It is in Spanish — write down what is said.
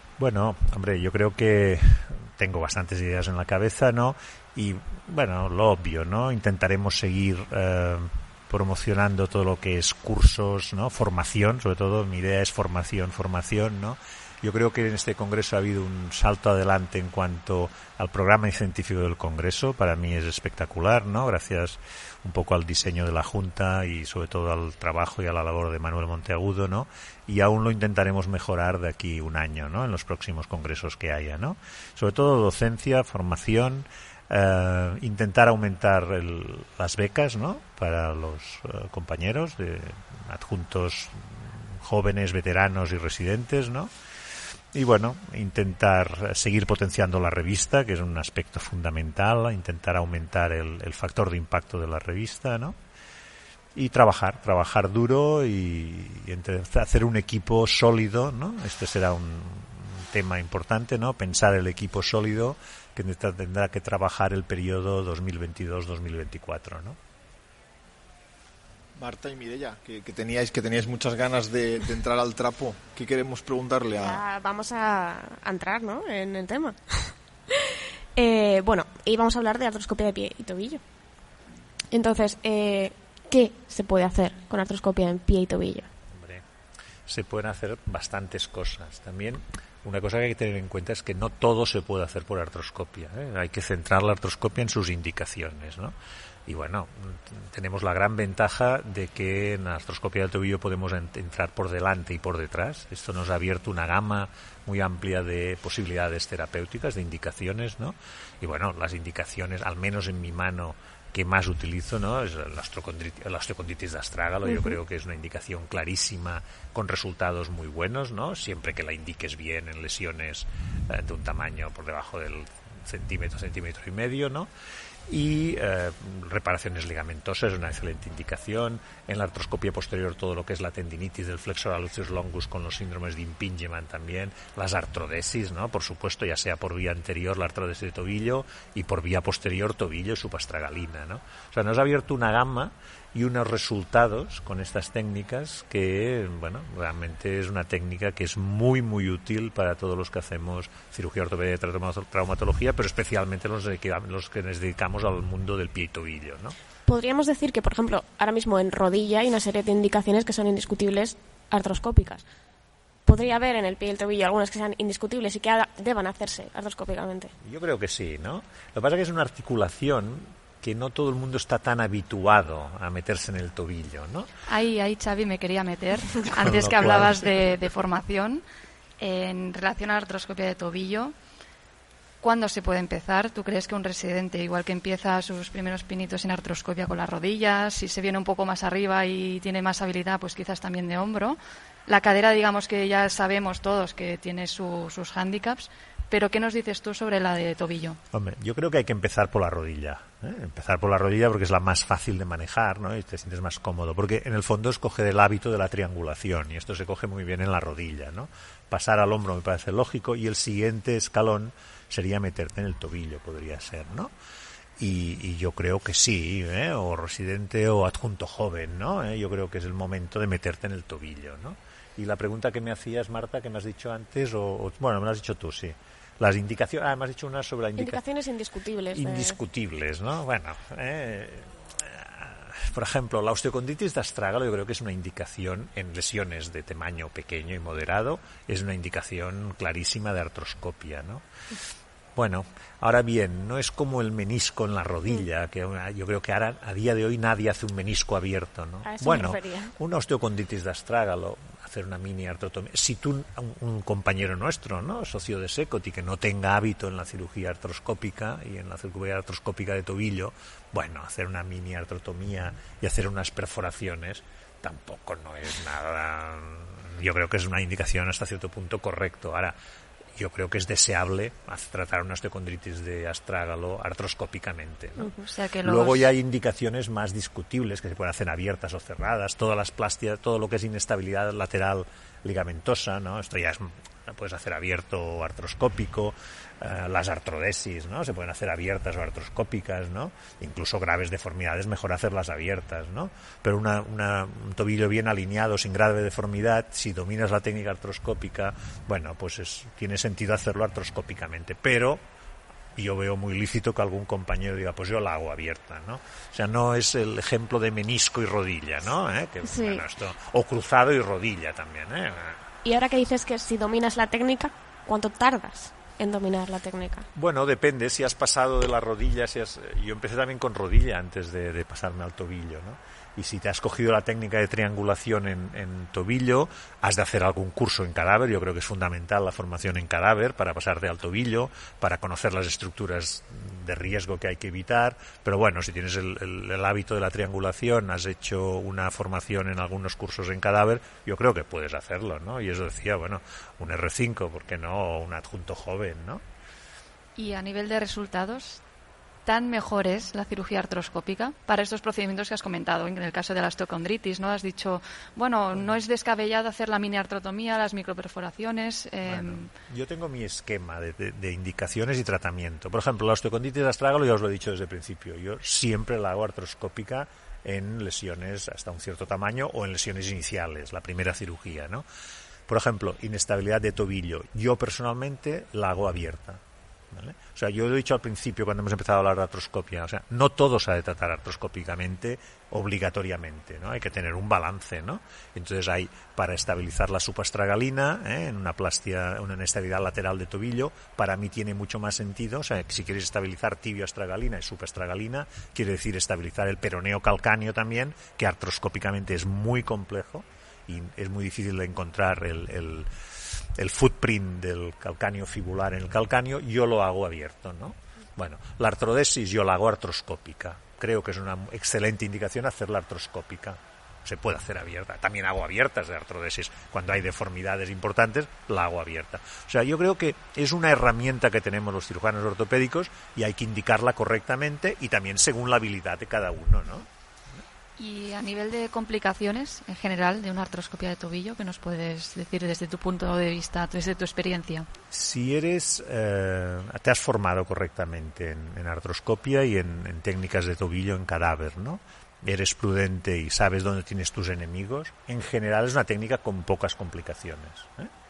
Bueno, hombre, yo creo que tengo bastantes ideas en la cabeza, ¿no? Y bueno, lo obvio, ¿no? Intentaremos seguir eh, promocionando todo lo que es cursos, ¿no? Formación, sobre todo mi idea es formación, formación, ¿no? Yo creo que en este Congreso ha habido un salto adelante en cuanto al programa científico del Congreso. Para mí es espectacular, ¿no? Gracias un poco al diseño de la Junta y sobre todo al trabajo y a la labor de Manuel Monteagudo, ¿no? Y aún lo intentaremos mejorar de aquí un año, ¿no? En los próximos congresos que haya, ¿no? Sobre todo docencia, formación, eh, intentar aumentar las becas, ¿no? Para los eh, compañeros de adjuntos jóvenes, veteranos y residentes, ¿no? Y bueno, intentar seguir potenciando la revista, que es un aspecto fundamental, intentar aumentar el, factor de impacto de la revista, ¿no? Y trabajar, trabajar duro y, hacer un equipo sólido, ¿no? Este será un, tema importante, ¿no? Pensar el equipo sólido que tendrá que trabajar el periodo 2022-2024, ¿no? Marta y Mirella, que, teníais que teníais muchas ganas de, entrar al trapo. ¿Qué queremos preguntarle a...? vamos a, entrar ¿no? en el tema. eh, bueno, y vamos a hablar de artroscopia de pie y tobillo. Entonces, eh, ¿qué se puede hacer con artroscopia en pie y tobillo? Hombre, se pueden hacer bastantes cosas. También una cosa que hay que tener en cuenta es que no todo se puede hacer por artroscopia. ¿eh? Hay que centrar la artroscopia en sus indicaciones, ¿no? Y bueno, tenemos la gran ventaja de que en la artroscopia del tobillo podemos entrar por delante y por detrás. Esto nos ha abierto una gama muy amplia de posibilidades terapéuticas, de indicaciones, ¿no? Y bueno, las indicaciones, al menos en mi mano, que más utilizo, ¿no? Es la osteoconditis, de astrágalo. Yo creo que es una indicación clarísima con resultados muy buenos, ¿no? Siempre que la indiques bien en lesiones eh, de un tamaño por debajo del centímetro, centímetro y medio, ¿no? Y eh, reparaciones ligamentosas una excelente indicación. En la artroscopia posterior todo lo que es la tendinitis del flexor alucius longus con los síndromes de impingement también, las artrodesis, ¿no? Por supuesto, ya sea por vía anterior la artrodesis de tobillo y por vía posterior tobillo y supastragalina, ¿no? O sea, nos ha abierto una gama y unos resultados con estas técnicas que, bueno, realmente es una técnica que es muy, muy útil para todos los que hacemos cirugía ortopedia y traumatología, pero especialmente los, los que nos dedicamos al mundo del pie y tobillo, ¿no? Podríamos decir que, por ejemplo, ahora mismo en rodilla hay una serie de indicaciones que son indiscutibles artroscópicas. Podría haber en el pie y el tobillo algunas que sean indiscutibles y que deban hacerse artroscópicamente. Yo creo que sí, ¿no? Lo que pasa es que es una articulación que no todo el mundo está tan habituado a meterse en el tobillo, ¿no? Ahí, ahí, Xavi, me quería meter, antes que hablabas de, formación, en relación a la artroscopia de tobillo, ¿cuándo se puede empezar? ¿Tú crees que un residente, igual que empieza sus primeros pinitos en artroscopia con las rodillas, si se viene un poco más arriba y tiene más habilidad, pues quizás también de hombro? La cadera, digamos que ya sabemos todos que tiene sus hándicaps, pero ¿qué nos dices tú sobre la de tobillo? Hombre, yo creo que hay que empezar por la rodilla. ¿Eh? Empezar por la rodilla porque es la más fácil de manejar ¿no? y te sientes más cómodo. Porque en el fondo es coger el hábito de la triangulación y esto se coge muy bien en la rodilla. ¿no? Pasar al hombro me parece lógico y el siguiente escalón sería meterte en el tobillo, podría ser. ¿no? Y, yo creo que sí, ¿eh? o residente o adjunto joven, ¿no? ¿Eh? Yo creo que es el momento de meterte en el tobillo, ¿no? Y la pregunta que me hacías, Marta, que me has dicho antes, o, bueno, me la has dicho tú, sí. Las indicaciones, además ah, dicho una sobre la indicaciones indiscutibles. Indiscutibles, ¿no? Bueno, eh, por ejemplo, la osteocondritis de astrágalo yo creo que es una indicación en lesiones de tamaño pequeño y moderado, es una indicación clarísima de artroscopia, ¿no? Bueno, ahora bien, no es como el menisco en la rodilla, que yo creo que ahora, a día de hoy nadie hace un menisco abierto, ¿no? bueno, una osteocondritis de astrágalo, hacer una mini artrotomía. Si tú, un, compañero nuestro, ¿no? socio de Secoti, que no tenga hábito en la cirugía artroscópica y en la cirugía artroscópica de tobillo, bueno, hacer una mini artrotomía y hacer unas perforaciones tampoco no es nada. Yo creo que es una indicación hasta cierto punto correcto. Ahora, yo creo que es deseable tratar una osteocondritis de astrágalo artroscópicamente. Luego ya hay indicaciones más discutibles que se pueden hacer abiertas o cerradas, todas las plastias, todo lo que es inestabilidad lateral ligamentosa, ¿no? Esto ya es, puedes hacer abierto o artroscópico, eh, las artrodesis, ¿no? Se pueden hacer abiertas o artroscópicas, ¿no? Incluso graves deformidades, mejor hacerlas abiertas, ¿no? Pero una, un tobillo bien alineado, sin grave deformidad, si dominas la técnica artroscópica, bueno, pues es, tiene sentido hacerlo artroscópicamente, pero y yo veo muy lícito que algún compañero diga, pues yo la hago abierta, ¿no? O sea, no es el ejemplo de menisco y rodilla, ¿no? ¿Eh? Que, esto, o cruzado y rodilla también, ¿eh? Y ahora que dices que si dominas la técnica, ¿cuánto tardas? En dominar la técnica? Bueno, depende. Si has pasado de la rodilla, si has... yo empecé también con rodilla antes de, de pasarme al tobillo, ¿no? y si te has cogido la técnica de triangulación en, tobillo, has de hacer algún curso en cadáver. Yo creo que es fundamental la formación en cadáver para pasarte al tobillo, para conocer las estructuras de riesgo que hay que evitar. Pero bueno, si tienes el, hábito de la triangulación, has hecho una formación en algunos cursos en cadáver, yo creo que puedes hacerlo, ¿no? Y eso decía, bueno, un R5, ¿por qué no? un adjunto joven, ¿no? Y a nivel de resultados, tan mejor es la cirugía artroscópica para estos procedimientos que has comentado? En el caso de la osteocondritis, ¿no? Has dicho, bueno, no es descabellado hacer la mini artrotomía, las microperforaciones. Em, yo tengo mi esquema de, indicaciones y tratamiento. Por ejemplo, la osteocondritis de astrágalo, ya os lo he dicho desde el principio, yo siempre la hago artroscópica en lesiones hasta un cierto tamaño o en lesiones iniciales, la primera cirugía, ¿no? Por ejemplo, inestabilidad de tobillo. Yo personalmente la hago abierta o sea, yo he dicho al principio cuando hemos empezado a hablar de artroscopia, o sea, no todo se ha de tratar artroscópicamente obligatoriamente, ¿no? Hay que tener un balance, ¿no? Entonces hay para estabilizar la suprastragalina, ¿eh? en una plastia, una inestabilidad lateral de tobillo, para mí tiene mucho más sentido, o sea, si quieres estabilizar tibio-astragalina y suprastragalina, quiere decir estabilizar el peroneo calcáneo también, que artroscópicamente es muy complejo y es muy difícil de encontrar el el footprint del calcáneo fibular en el calcáneo, yo lo hago abierto, ¿no? Bueno, la artrodesis yo la hago artroscópica. Creo que es una excelente indicación hacerla artroscópica. Se puede hacer abierta. También hago abiertas de artrodesis. Cuando hay deformidades importantes, la hago abierta. O sea, yo creo que es una herramienta que tenemos los cirujanos ortopédicos y hay que indicarla correctamente y también según la habilidad de cada uno, ¿no? Y a nivel de complicaciones en general de una artroscopia de tobillo, ¿qué nos puedes decir desde tu punto de vista, desde tu experiencia? Si eres, eh, te has formado correctamente en, artroscopia y en, técnicas de tobillo en cadáver, ¿no? Eres prudente y sabes dónde tienes tus enemigos. En general es una técnica con pocas complicaciones. ¿eh?